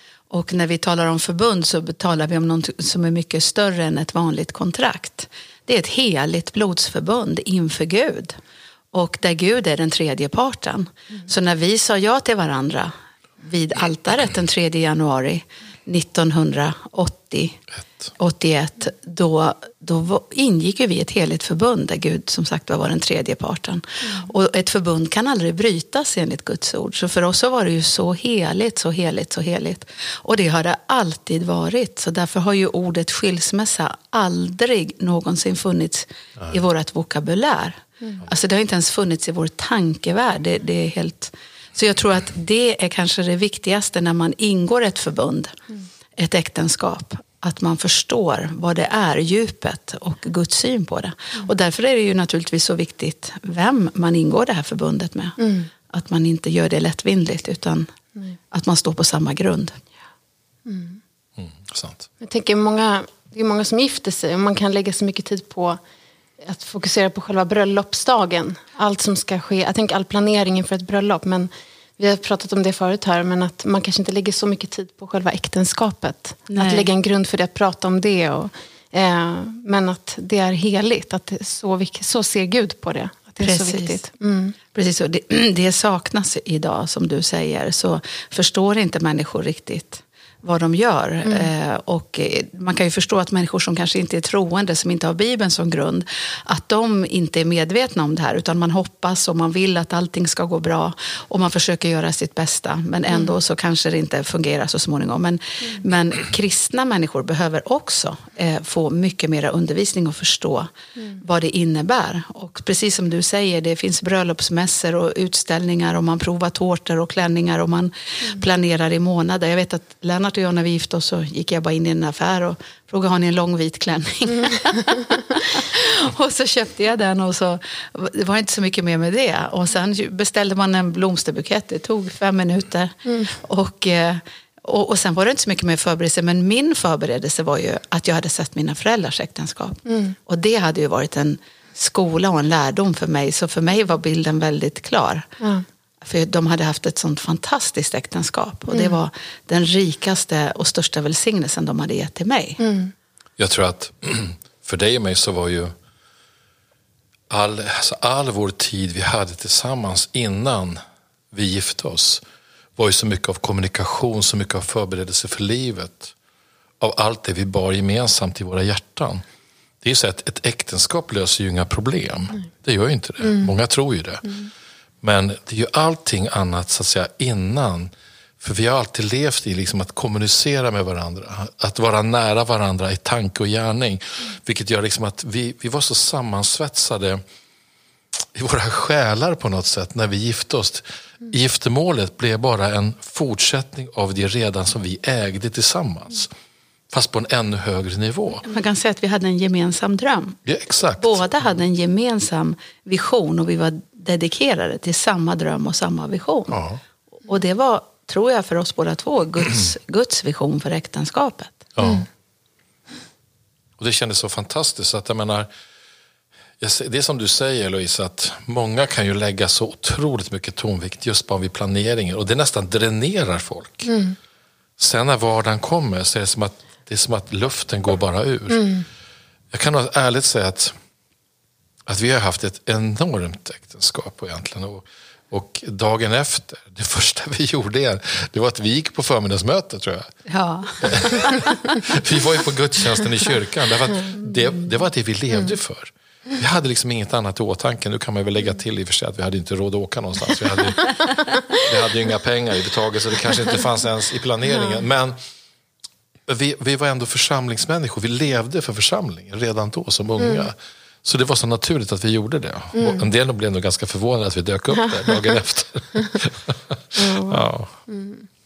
Och när vi talar om förbund så talar vi om något som är mycket större än ett vanligt kontrakt. Det är ett heligt blodsförbund inför Gud. Och där Gud är den tredje parten. Mm. Så när vi sa ja till varandra vid altaret den 3 januari 1980, 81, då, då ingick vi i ett heligt förbund där Gud som sagt var den tredje parten. Mm. Och ett förbund kan aldrig brytas enligt Guds ord. Så för oss så var det ju så heligt, så heligt, så heligt. Och det har det alltid varit. Så därför har ju ordet skilsmässa aldrig någonsin funnits mm. i vårt vokabulär. Mm. Alltså det har inte ens funnits i vår tankevärld. Det, det, är helt... Så jag tror att det är kanske det viktigaste när man ingår ett förbund, mm. ett äktenskap. Att man förstår vad det är, djupet och Guds syn på det. Mm. Och därför är det ju naturligtvis så viktigt vem man ingår det här förbundet med. Mm. Att man inte gör det lättvindigt utan att man står på samma grund. Mm. Mm, sant. Jag tänker många, det är många som gifter sig och man kan lägga så mycket tid på att fokusera på själva bröllopsdagen. Allt som ska ske. Jag tänker all planering inför ett bröllop. Men vi har pratat om det förut här. Men att man kanske inte lägger så mycket tid på själva äktenskapet. Nej. Att lägga en grund för det, att prata om det. Och, eh, men att det är heligt. Att så, så ser Gud på det. Att det Precis. är så viktigt. Mm. Precis så. Det, det saknas idag, som du säger. Så förstår inte människor riktigt vad de gör. Mm. Eh, och eh, man kan ju förstå att människor som kanske inte är troende, som inte har Bibeln som grund, att de inte är medvetna om det här, utan man hoppas och man vill att allting ska gå bra och man försöker göra sitt bästa, men ändå mm. så kanske det inte fungerar så småningom. Men, mm. men kristna människor behöver också eh, få mycket mer undervisning och förstå mm. vad det innebär. Och precis som du säger, det finns bröllopsmässor och utställningar och man provar tårtor och klänningar och man mm. planerar i månader. Jag vet att Lennart Lennart och jag när vi gifte oss så gick jag bara in i en affär och frågade har ni en lång vit klänning. Mm. och så köpte jag den och så det var inte så mycket mer med det. Och sen beställde man en blomsterbukett, det tog fem minuter. Mm. Och, eh, och, och sen var det inte så mycket mer förberedelse, men min förberedelse var ju att jag hade sett mina föräldrars äktenskap. Mm. Och det hade ju varit en skola och en lärdom för mig, så för mig var bilden väldigt klar. Mm. För de hade haft ett sånt fantastiskt äktenskap. Och det mm. var den rikaste och största välsignelsen de hade gett till mig. Mm. Jag tror att för dig och mig så var ju all, alltså all vår tid vi hade tillsammans innan vi gifte oss var ju så mycket av kommunikation, så mycket av förberedelse för livet. Av allt det vi bar gemensamt i våra hjärtan. Det är så att ett äktenskap löser ju inga problem. Mm. Det gör ju inte det. Mm. Många tror ju det. Mm. Men det är ju allting annat så att säga innan. För vi har alltid levt i liksom att kommunicera med varandra. Att vara nära varandra i tanke och gärning. Vilket gör liksom att vi, vi var så sammansvetsade i våra själar på något sätt när vi gifte oss. Giftermålet blev bara en fortsättning av det redan som vi ägde tillsammans. Mm. Fast på en ännu högre nivå. Man kan säga att vi hade en gemensam dröm. Ja, exakt. Båda hade en gemensam vision och vi var dedikerade till samma dröm och samma vision. Ja. Och det var, tror jag, för oss båda två Guds, Guds vision för äktenskapet. Ja. Mm. Och det kändes så fantastiskt. att jag menar, det är som du säger Louise, att många kan ju lägga så otroligt mycket tonvikt just bara vid planeringen och det nästan dränerar folk. Mm. Sen när vardagen kommer så är det som att, det är som att luften går bara ur. Mm. Jag kan ärligt säga att att vi har haft ett enormt äktenskap egentligen. Och, och dagen efter, det första vi gjorde det var att vi gick på förmiddagsmöte tror jag. Ja. vi var ju på gudstjänsten i kyrkan. Därför det, det var det vi levde för. Vi hade liksom inget annat i åtanke. Nu kan man väl lägga till i och för sig att vi hade inte råd att åka någonstans. Vi hade, vi hade ju inga pengar överhuvudtaget så det kanske inte fanns ens i planeringen. Men vi, vi var ändå församlingsmänniskor. Vi levde för församlingen redan då som unga. Så det var så naturligt att vi gjorde det. Mm. En del blev nog ganska förvånade att vi dök upp där dagen efter. mm. ja. Mm.